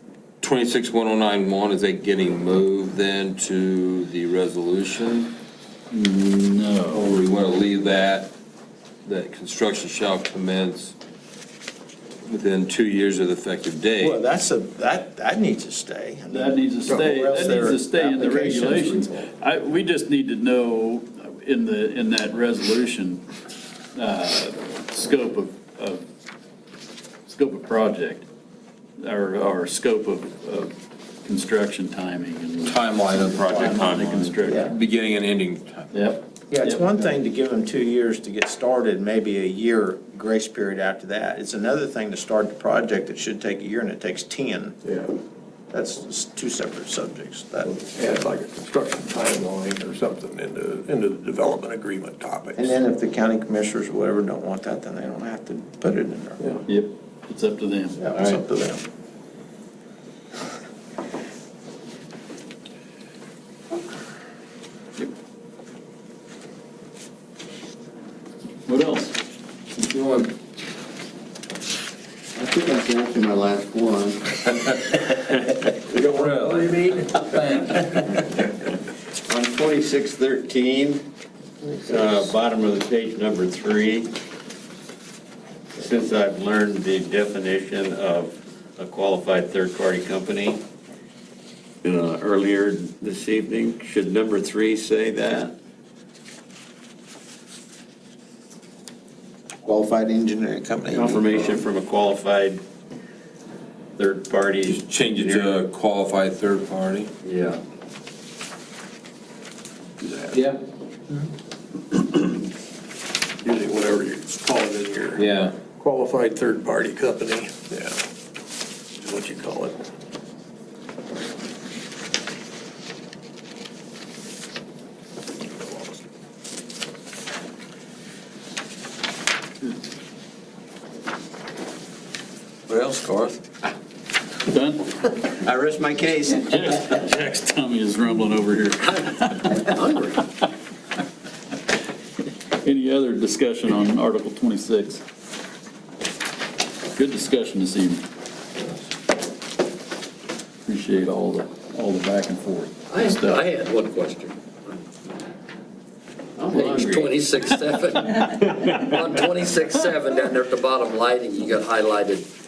261091, is that getting moved then to the resolution? No. Or we want to leave that, that construction shall commence within two years of the effective date? Well, that's a, that, that needs to stay. That needs to stay, Or else that needs their to stay in the applications would- regulations. I, we just need to know in the, in that resolution, uh, scope of, of, scope of project, or, or scope of, of construction timing and Timeline of project timeline of timeline, construction. beginning and ending time. Yep. Yeah, it's Yep. one thing to give them two years to get started, maybe a year grace period after that. It's another thing to start the project that should take a year and it takes 10. Yeah, That's s- two separate subjects. That- add like a construction timeline or something into, into the development agreement topics. And then if the county commissioners or whatever don't want that, then they don't have to put it in there. Yep, it's up to them. Yeah, It's up to them. What else? I think I got to my last one. On twenty-six thirteen, uh, bottom of the page, number three, since I've learned the definition of a qualified third-party company uh, earlier this evening, should number three say that? Qualified engineering company. Confirmation from a qualified third-party. Just change it to a qualified third party. Yeah. Yeah. Usually whatever you call it in here. Yeah. Qualified third-party company. Yeah. Is what you call it. What else, Garth? Done? I rest my case. Jack's Jack's tummy is rumbling over here. Any other discussion on Article 26? Good discussion this evening. Appreciate all the, all the back and forth. I had, stuff. I had one question. I'm Page hungry. twenty-six seven. On twenty-six seven, down there at the bottom lighting, you got highlighted,